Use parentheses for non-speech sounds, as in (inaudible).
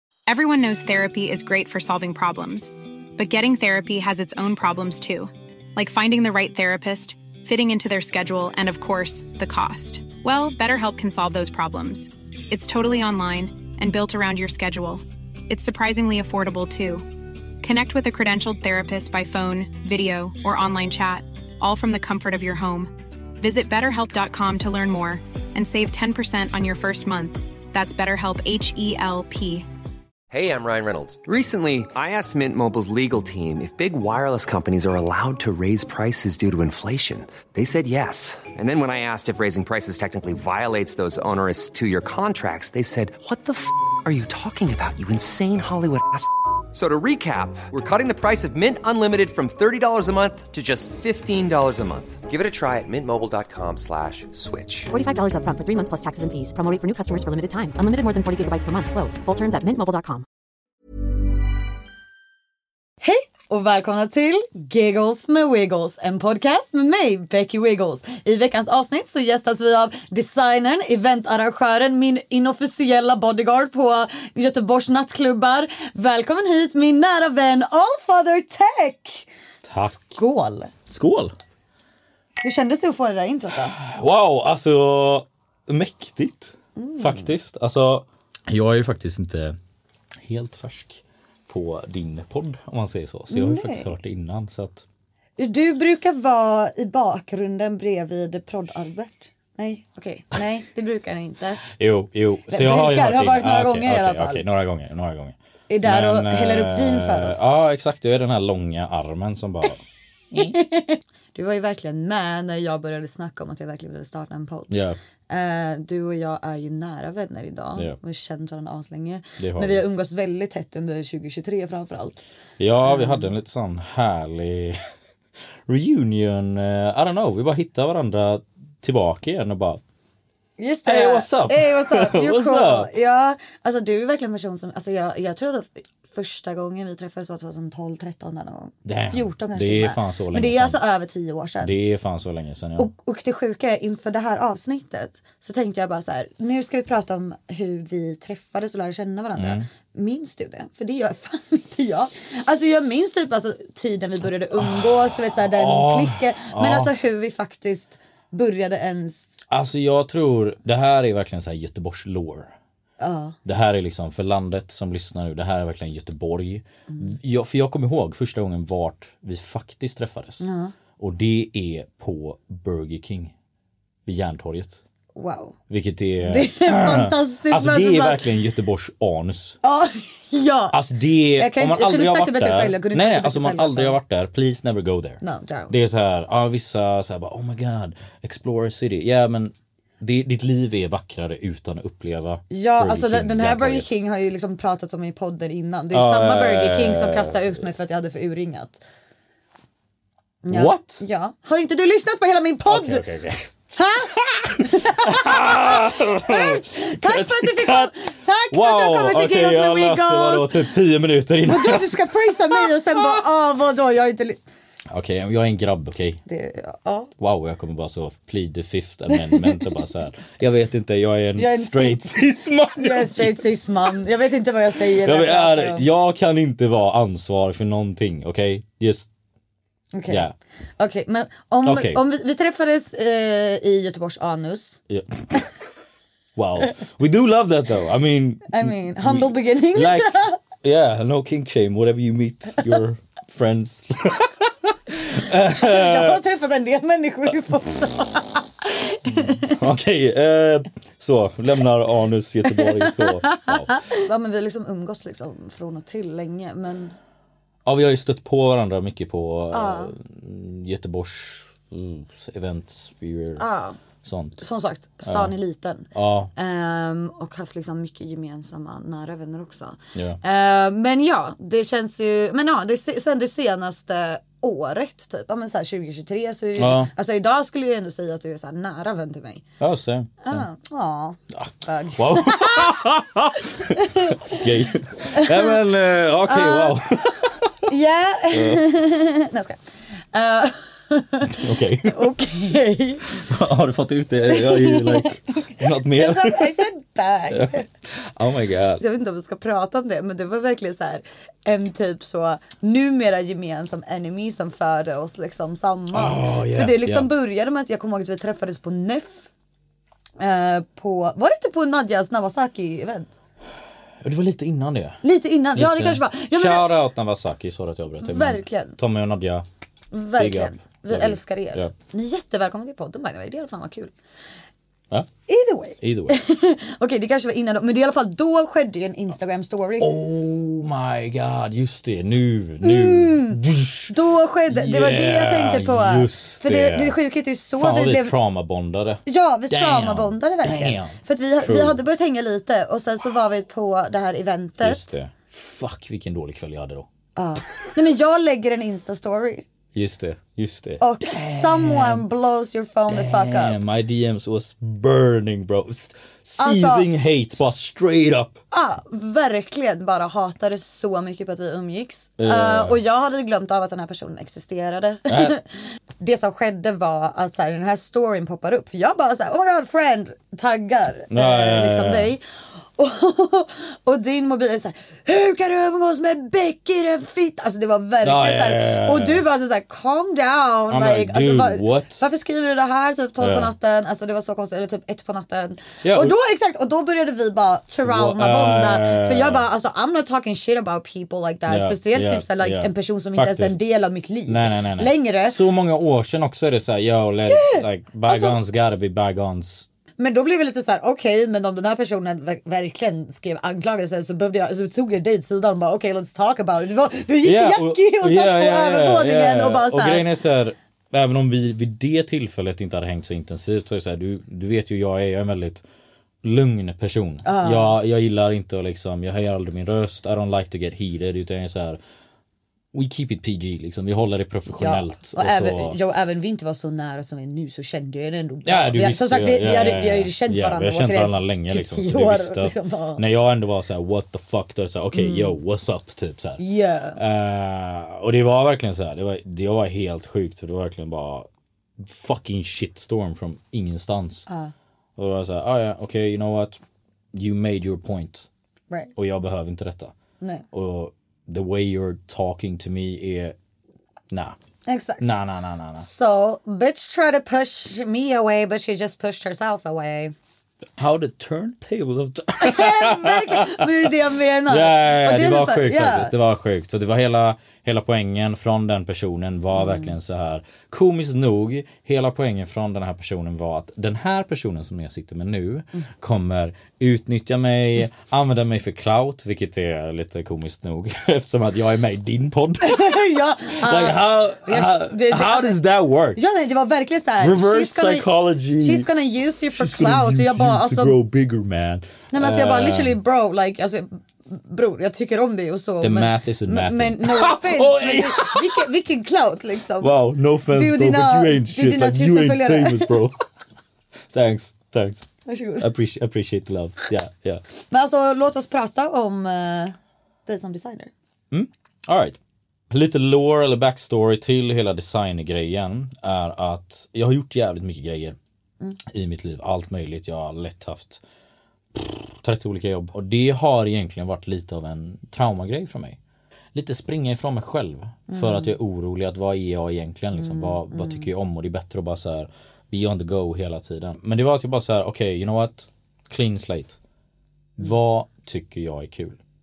Everyone knows therapy is great for solving problems, but getting therapy has its own problems too, like finding the right therapist, fitting into their schedule, and of course, the cost. Well, BetterHelp can solve those problems. It's totally online and built around your schedule. It's surprisingly affordable too. Connect with a credentialed therapist by phone, video, or online chat, all from the comfort of your home. Visit betterhelp.com to learn more and save 10% on your first month. That's BetterHelp H E L P. Hey, I'm Ryan Reynolds. Recently, I asked Mint Mobile's legal team if big wireless companies are allowed to raise prices due to inflation. They said yes. And then when I asked if raising prices technically violates those onerous two year contracts, they said, What the f are you talking about, you insane Hollywood ass? f- So to recap, we're cutting the price of Mint Unlimited from $30 a month to just $15 a month. Give it a try at mintmobile.com slash switch. $45 upfront for three months plus taxes and fees. Promote for new customers for limited time. Unlimited more than 40 gigabytes per month. Slows. Full terms at mintmobile.com. Hej och välkomna till Giggles med Wiggles, en podcast med mig, Becky Wiggles. I veckans avsnitt så gästas vi av designern, eventarrangören, min inofficiella bodyguard på Göteborgs nattklubbar. Välkommen hit min nära vän Allfather Tech! Tack. Skål! Skål! Hur kändes det att få det där introt då? Wow, alltså mäktigt Mm. faktiskt. Alltså, jag är ju faktiskt inte helt färsk på din podd om man säger så. Så jag har ju faktiskt hört det innan. Så att, Du brukar vara i bakgrunden bredvid Prod-Albert. Nej, okej. Nej, det brukar ni inte. jo, jo. Så Det jag har ju brukar hört ha det varit innan. några Ah, okej, gånger i alla okej, fall. okej, några gånger, några gånger. Är där och häller upp vin eh, för oss. Ja, exakt. Det är den här långa armen (laughs) som bara... Du var ju verkligen med när jag började snacka om att jag verkligen ville starta en podd. Ja, Eh, du och jag är ju nära vänner idag. Ja. Vi har känt varandra aslänge. Det har Men vi vi. har umgåtts väldigt tätt under 2023 framförallt. ja vi hade en lite sån härlig (laughs) reunion. eh, I don't know, vi bara hittade varandra tillbaka igen och bara... Just det. Hey, what's up? Hey, what's up? You (laughs) What's cool. up? Ja, alltså du är verkligen en person som, alltså jag, jag tror att första gången vi träffades var 2012, 13 någon gång. Damn, 14 kanske det till och är med. fan så Men länge det är alltså sedan. över 10 år sedan. Det är fan så länge sedan. Ja. Och, och det sjuka är inför det här avsnittet så tänkte jag bara så här. Nu ska vi prata om hur vi träffades och lärde känna varandra. Mm. Minns du det? För det gör (laughs) fan inte jag. Alltså jag minns typ alltså tiden vi började umgås, du vet så här, den Ah. klicken. Men alltså hur vi faktiskt började ens. Alltså jag tror, det här är verkligen så här Göteborgs lore. Det här är liksom för landet som lyssnar nu, det här är verkligen Göteborg. Jag, för jag kommer ihåg första gången vart vi faktiskt träffades. Och det är på Burger King. Vid Järntorget. Wow. Vilket är... (laughs) Det är fantastiskt. alltså men det är så här- verkligen Göteborgs anus. Ja. (laughs) ja. Alltså det, Jag kan om inte- man jag kunde aldrig har sagt det varit bättre själv, där, jag kunde nej, inte sagt nej det alltså om man bättre själv, aldrig har alltså. varit där, please never go there. No, don't. det är så här, ja vissa så här bara, oh my god, explore a city. Ja men det, ditt liv är vackrare utan att uppleva Ja, Burger alltså den, King, den här Jävlar, Burger vet. King har ju liksom pratats om i podden innan. Det är Ah, samma Burger King som kastade ut mig för att jag hade för urringat. Ja. What? Ja. Har inte du lyssnat på hela min podd? Okej, okej, (laughs) okej. Ha? Tack för att du fick komma. Tack för att du Wow, kom okej till Giggles jag med läste vadå, Wiggles. typ 10 minuter innan. Vadå du ska prisa mig och sen bara ah vadå jag har inte... ly- (laughs) Okej, jag är en grabb, okej. Det, ja. Wow, jag kommer bara så plead the fifth amendment och bara så här. Jag vet inte, jag är en, Jag är en straight cis man. Jag är straight cis man. Jag vet inte vad jag säger. (laughs) Jag, när men, pratar är, om- jag kan inte vara ansvarig för någonting, okej? Just, Okej. ja. Okej, men om, Okej. om vi, vi träffades eh, i Göteborgs anus. ja. (laughs) wow. We do love that though. (laughs) I mean, I mean, humble (laughs) beginnings. Mm. like, yeah, no kink shame, whatever you meet your friends. (laughs) jag har eh, träffat en del människor (laughs) i Fossa. okej, eh, så. Lämnar anus Göteborg så. Wow. Ja, men vi har liksom umgåtts liksom från och till länge. Men Ja, vi har ju stött på varandra mycket på eh, Göteborgs mm, events. We were, sånt. Som sagt, stan är liten. Ja, Ehm, och haft liksom mycket gemensamma nära vänner också. Ja. Ehm, men ja, det känns ju, men ja, det, se- sen det senaste året typ, ja men så här 2023 så är det, Ja. alltså idag skulle jag ändå säga att du är så här nära vän till mig. Ah, ja same. Ja, ja. Bög. Wow. (laughs) Gay. Nej men eh, okej wow. (laughs) Ja. (laughs) Nej jag skojar. Ehm, Okej. Okej. (laughs) (laughs) Har du fått ut det? Jag är ju like något mer. I said bög. Oh my god. jag vet inte om vi ska prata om det men det var verkligen så här en typ så numera gemensam enemy som förde oss liksom samman. Ah, yeah, För det liksom yeah. började med att jag kommer ihåg att vi träffades på NEF. Eh, på, var det inte på Nadjas Nawasaki event? Det var lite innan det. Lite innan, ja det Lite- kanske var. Ja, men, Shoutout Nawasaki, sorry att jag bröt dig. men Verkligen. Tommy och Nadja. verkligen. Big up. Vi älskar er. Ja. Ni är jättevälkomna till podden by the way, det är fan vad kul. Ja, Either way. (laughs) either way. Okej det kanske var innan då, men det i alla fall då skedde ju en Instagram story. Oh my god, just det. Nu, nu. Mm. Då skedde, det var det jag Yeah, tänkte på. just För det, det. det sjukhet är ju så Fan vad vi vi blev traumabondade. Ja vi Damn. traumabondade verkligen. Damn. För att vi, Cool. vi hade börjat hänga lite och sen så var vi på det här eventet. Just det. Fuck vilken dålig kväll jag hade då. Nej men jag lägger en instastory Just det, just det. och someone blows your phone the fuck up. Damn, my DMs was burning bro. S- Alltså- Seething hate bara straight (laughs) up. Ja, verkligen bara hatade så mycket på att vi umgicks. Eh, och jag hade glömt av att den här personen existerade. Äh, det som skedde var att så här, den här storyn poppar upp. För jag bara såhär, oh my god friend, taggar Ja, eh, ja, ja, liksom ja. dig. (laughs) Och, och din mobil är såhär, hur kan du umgås med Becky den fitt? Alltså det var verkligen Ja, ja, ja, såhär. ja, ja. Och du bara såhär, calm down. alltså, I'm like, dude, what? varför skriver du det här typ 12 Ja. på natten? Alltså det var så konstigt, eller typ 1 på natten. Ja, och och- då exakt, och då började vi bara traumabonda. Ja, För jag bara, alltså I'm not talking shit about people like that. Ja, Speciellt ja, typ såhär, like, ja. en person som inte ens är Faktiskt. en del av mitt liv Nej, nej, nej, nej. längre. Alltså- Så många år sedan också är det såhär, yo, let, like, bygones gotta be bygones. Men då blev jag lite så här: okej men om den här personen ver- verkligen skrev anklagelser så, behövde jag, så tog jag dig till sidan och bara okej let's talk about it. Det var, vi gick till (laughs) Jackie och satt på övervåningen och bara och grejen såhär. är såhär, även om vi vid det tillfället inte hade hängt så intensivt så är det såhär, du, du vet ju jag är, jag är en väldigt lugn person. Jag, jag gillar inte att liksom, jag höjer aldrig min röst, I don't like to get heated utan jag är såhär We keep it PG liksom, vi håller det professionellt. och, och även, så- ja, och även vi inte var så nära som vi är nu så kände jag det ändå bra. Ja, du vi, visste som sagt, ju- vi, ja, vi, hade, ja, vi har ju ja. känt Ja, varandra. Vi har känt åtminstone varandå länge typ liksom. tio Så du år, visste att liksom, ja. Mm. när jag ändå var så här, what the fuck, då är det såhär, okej yo, what's up, typ så här. Yeah. Eh, och det var verkligen så här, det var, det var helt sjukt för det var verkligen bara fucking shitstorm från ingenstans. Och då var jag såhär, ah, ja, okej you know what, you made your point Right. och jag behöver inte detta. Nej. Och the way you're talking to me är, nah, Exakt. nah, nah, nah, nah. nah. So bitch tried to push me away but she just pushed herself away. (laughs) How the turntables of (laughs) time. Verkligen. Men det är det jag menar. Ja, ja, ja, Och det, är var så här, sjukt ja. faktiskt. Det var sjukt. Så det var hela, hela poängen från den personen var Mm. verkligen så här. Komiskt nog, hela poängen från den här personen var att den här personen som jag sitter med nu Mm. kommer utnyttja mig, använda mig för clout, vilket är lite komiskt nog (laughs) eftersom att jag är med i din podd. (laughs) ja, like how, how, det- det- how does that work? Ja nej det var verkligen såhär. Reverse she's gonna- psychology. She's gonna use you for She's gonna clout. Och use jag bara you to alltså. Nej grow bigger man. men alltså jag bara literally bro like alltså. Bror jag tycker om dig och så. The men, math isn't men, mathing. men no offense. (laughs) Oj! men vi- vilken, vilken clout liksom. Wow, no offense Du och bro, dina- but you du och ain't shit. dina Like, you tusen ain't följare. famous bro. thanks, thanks. Varsågod. Appreciate, appreciate the love. Yeah, yeah. Men alltså låt oss prata om uh, dig som designer. All right. Lite lore eller backstory till hela designgrejen är att jag har gjort jävligt mycket grejer i mitt liv. Allt möjligt. Jag har lätt haft 30 olika jobb. Och det har egentligen varit lite av en traumagrej för mig. Lite springa ifrån mig själv. För att jag är orolig att vad är jag egentligen? Liksom? Vad, vad tycker jag om? Och det är bättre att bara så här be on the go hela tiden. Men det var att jag bara så här, okej, you know what? Clean slate. Vad tycker jag är kul?